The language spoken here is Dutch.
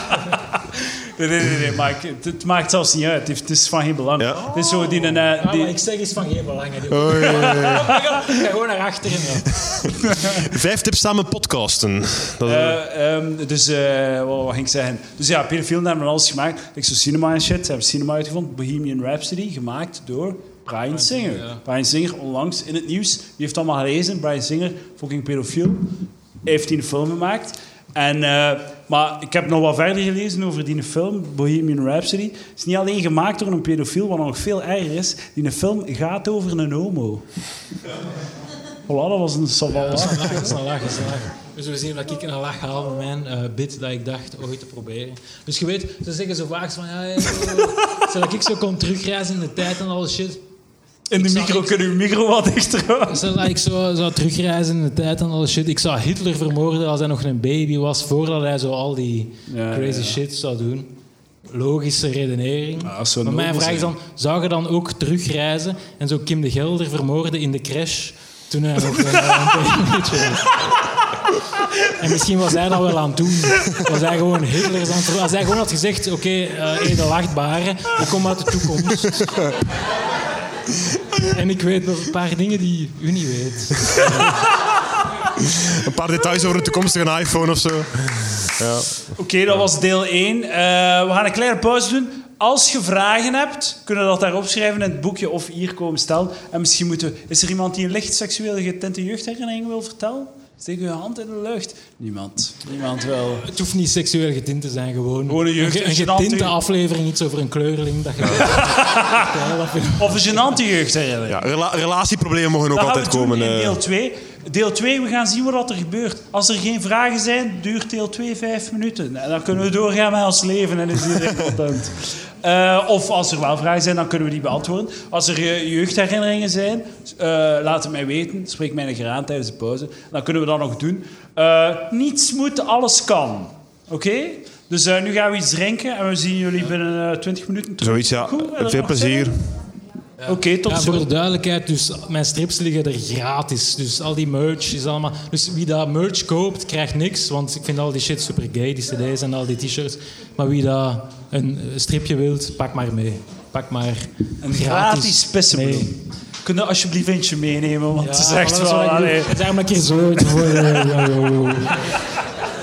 Nee, nee, nee, nee, maar ik- het, het maakt zelfs niet uit. Het is van geen belang. Ja. Het is zo die... een, eh, Ah, die maar ik zeg iets van geen belang. hè, die- Oh, ja, ja, ja. Ga gewoon naar achteren. ja. Vijf tips samen podcasten. Dat, Eh, ehm, dus, eh, wat, wat ging ik zeggen? Dus ja, pedofielen hebben alles gemaakt. Ik zo cinema en shit. Ze hebben cinema uitgevonden. Bohemian Rhapsody, gemaakt door Brian Singer. ja. Brian Singer, onlangs in het nieuws. Wie heeft het allemaal gelezen? Brian Singer, fucking pedofiel. Heeft die een film gemaakt. En, eh, maar ik heb nog wat verder gelezen over die film, Bohemian Rhapsody. Het is niet alleen gemaakt door een pedofiel, wat nog veel erger is. Die film gaat over een homo. Voilà, dat was een saval. Dat is een lach, dat is een lach, dat is een lach. Dus we zien dat ik een lach haal met mijn eh, bit dat ik dacht ooit te proberen. Dus je weet, ze zeggen zo vaak van ja, eh, zodat ik zo kon terugreizen in de tijd en al shit. In de Ik zou- micro ik- kunnen uw micro wat dichter houden. Zodat ik zo zou terugreizen in de tijd en al shit. Ik zou Hitler vermoorden als hij nog een baby was, voordat hij zo al die Ja, crazy ja. shit zou doen. Logische redenering. Ja, dat zou maar mijn nobel vraag is dan, zou je dan ook terugreizen en zo Kim de Gelder vermoorden in de crash toen hij nog eh, een babytje was? En misschien was hij dat wel aan het doen. Was hij gewoon Hitler aan het ver- Als hij gewoon had gezegd, oké, eh edelachtbare, we komen uit de toekomst. En ik weet nog een paar dingen die u niet weet. een paar details over een toekomstige iPhone of zo. Oké, dat was deel 1. we gaan een kleine pauze doen. Als je vragen hebt, kunnen we dat daar opschrijven in het boekje of hier komen stellen. En misschien moeten we... Is er iemand die een licht seksueel getinte jeugdherinnering wil vertellen? Steek uw hand in de lucht. Niemand. Niemand wel. Het hoeft niet seksueel getint te zijn, gewoon, Gewoon een jeugd- ge- een genante- getinte aflevering, iets over een kleurling. Dat je Ja, dat vind ik- Of een gênante jeugdherinnering. Ja, rela- relatieproblemen mogen ook Dat gaan altijd we doen komen. in eh. deel 2. Deel 2, we gaan zien wat er gebeurt. Als er geen vragen zijn, duurt deel 2 vijf minuten. En dan kunnen we doorgaan met ons leven en is iedereen content. Eh, of als er wel vragen zijn, dan kunnen we die beantwoorden. Als er eh, jeugdherinneringen zijn, eh, laat het mij weten. Spreek mij een keer aan tijdens de pauze. Dan kunnen we dat nog doen. Eh, niets moet, alles kan. Oké? Dus eh, nu gaan we iets drinken en we zien jullie binnen eh, 20 minuten terug. Zoiets, ja. Goed, en dan Veel nog plezier. zeggen? Oké, tot Ja, zo. voor de duidelijkheid, dus mijn strips liggen er gratis. Dus al die merch is allemaal... Dus wie dat merch koopt, krijgt niks. Want ik vind al die shit super gay, die cd's en al die t-shirts. Maar wie dat een eh, stripje wilt, pak maar mee. Pak maar Een gratis gratis pissenbloem. mee. Kunnen alsjeblieft eentje meenemen, want het is echt voilà, dat wel... wat ik doe. Allee. Het is eigenlijk een keer zo. het is voor- ja, ja, ja,